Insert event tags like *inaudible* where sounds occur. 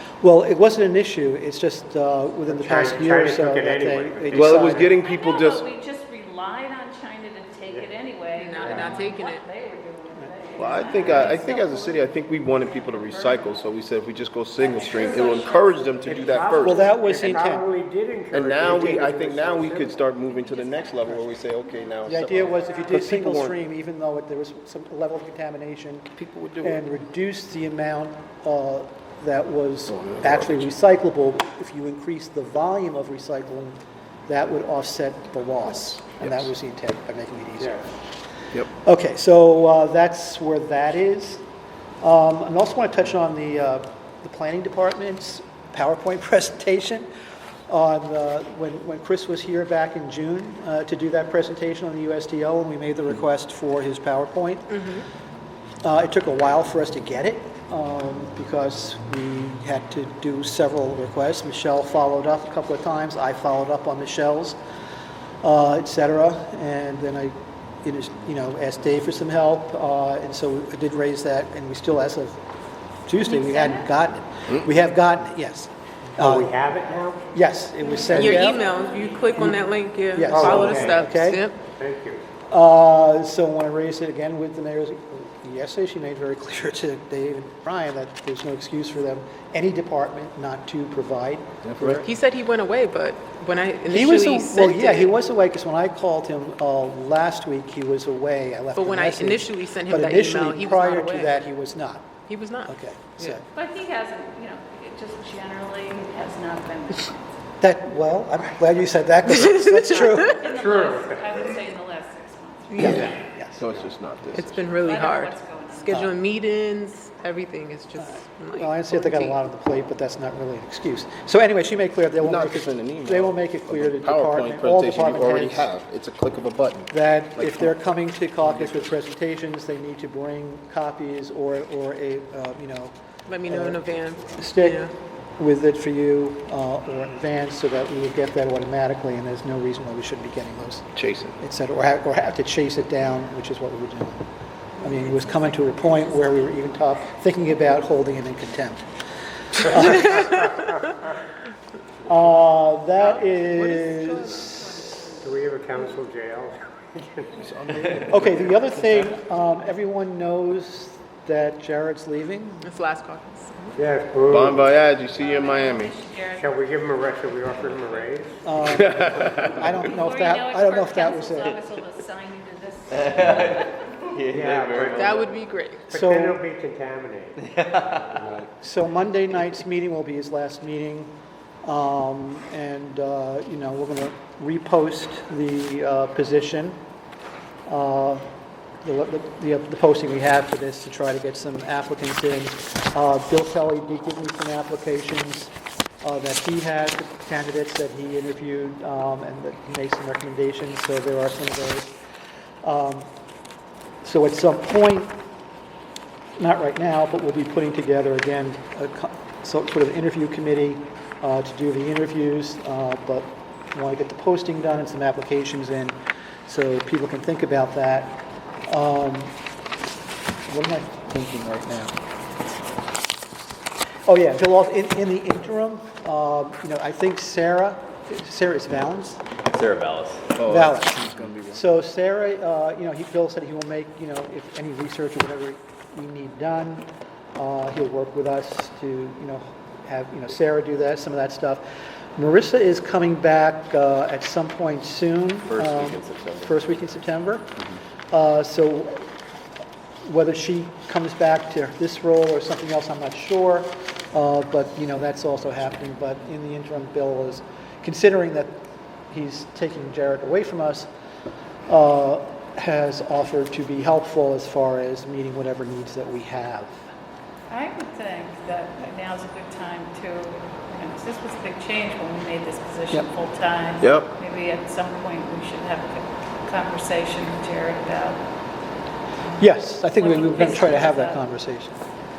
Well, it wasn't an issue, it's just uh, within the China- past year or China so took that they it anyway. they decided. Well, it was I getting know, people but just, we just relied on China to take it anyway. Not- I don't not know taking what it. They were doing. They- well, I uh, think, I I think as a city, I think we wanted people to recycle, so we said if we just go single stream, it will encourage them to do that Well, first. that was the It intent. probably did encourage. And now it, we, taking I it think as now we so could simple. start moving to the next level where we say, okay, now. it's The idea something- was if you did Because people single weren't- stream, even though there was some level of contamination, People would do it. and reduce the amount uh, that was Oh, actually recyclable, if you increase the volume of recycling, that would offset the loss. And that was the intent by making it easier. Yep. Okay, so uh, that's where that is. Um, And also want to touch on the, uh, the planning department's PowerPoint *laughs* presentation on, uh, when, when Chris was here back in June uh, to do that presentation on the USDO, and we made the request for his PowerPoint. Uh, It took a while for us to get it um, because we had to do several requests. Michelle followed up a couple of times, I followed up on Michelle's, uh, et cetera. And then I, it is- you know, asked Dave for some help, uh, and so I did raise that, and we still, as of Tuesday, we hadn't gotten it. We have gotten it, yes. Oh, Uh, we have it now? Yes, it was sent out. Your email, you click on that link, yeah, Yes. Oh, follow the Okay. steps, Okay. yep. Thank you. Uh, So when I raised it again with the mayor yesterday, she made very *laughs* clear to Dave and Brian that there's no excuse for them, any department, not to provide. for- He said he went away, but when I He was, initially a- well, sent yeah, he it, was away, because when I called him uh, last week, he was away, I left a But when I message. initially sent him But that email, initially, he was not prior to away. that, he was not, he was not. okay, Yeah. so, But he hasn't, you know, it just generally has not been. that, well, I'm glad you said that, *laughs* 'cause that's that's true, In the last, I would say in the last six months. *laughs* yes. So it's just not this. It's been really I don't know hard. what's going on. Scheduling meetings, everything is just like. Uh, Well, I understand they got a lot on the plate, but that's not really an excuse. So anyway, she made clear they won't Not make it. just in an email. They will make it clear to PowerPoint department, all presentation you department already heads have. It's a click of a button. that if they're coming to caucus with presentations, they need to bring copies or, or a, uh, you know, Let me know in advance. stick Yeah. with it for you uh, or in advance so that we will get that automatically and there's no reason why we shouldn't be getting those, Chasing. et cetera, or have, or have to chase it down, which is what we were doing. I mean, it was coming to a point where we were even talk, thinking about holding it in contempt. Uh, that is. Do we have a council jail? Okay, the other thing, um, everyone knows that Jared's leaving. It's last caucus. Yes, Bon boo. voyage, you see you in Miami. Jared, Shall we give him a rest, shall we offer him a raise? I don't know before if you that, know it, I don't know Park if that was Council's it. office will assign you to this. Yeah, but- That would be great. But So- then it'll be contaminated. So Monday night's meeting will be his last meeting. Um, and, uh, you know, we're gonna repost the, uh, position, uh, the, the, the posting we have for this to try to get some applicants in. Uh, Bill Kelly did give me some applications, uh, that he had, candidates that he interviewed, um, and that he made some recommendations, so there are some of those. Um, So at some point, not right now, but we'll be putting together again, a co- so- sort of interview committee uh, to do the interviews, uh, but want to get the posting done and some applications in, so people can think about that. Um, What am I thinking right now? Oh, yeah, Bill, also- in, in the interim, uh, you know, I think Sarah, Sarah is Valens? Sarah Vallis. Valid. It's gonna be one. So Sarah, uh, you know, he, Bill said he will make, you know, if any research or whatever we need done, uh, he'll work with us to, you know, have, you know, Sarah do that, some of that stuff. Marissa is coming back, uh, at some point soon. First week in um, September. Mm-hmm. First week in September. Uh, so whether she comes back to this role or something else, I'm not sure. Uh, But, you know, that's also happening. But in the interim, Bill is considering that he's taking Jared away from us, uh, has offered to be helpful as far as meeting whatever needs that we have. I would think that now's a good time to, you know, 'cause this was a big change when we made this position Yep. full-time. Yep. Maybe at some point, we should have a conversation with Jared about, Yes, I think we we're going to try to have that conversation.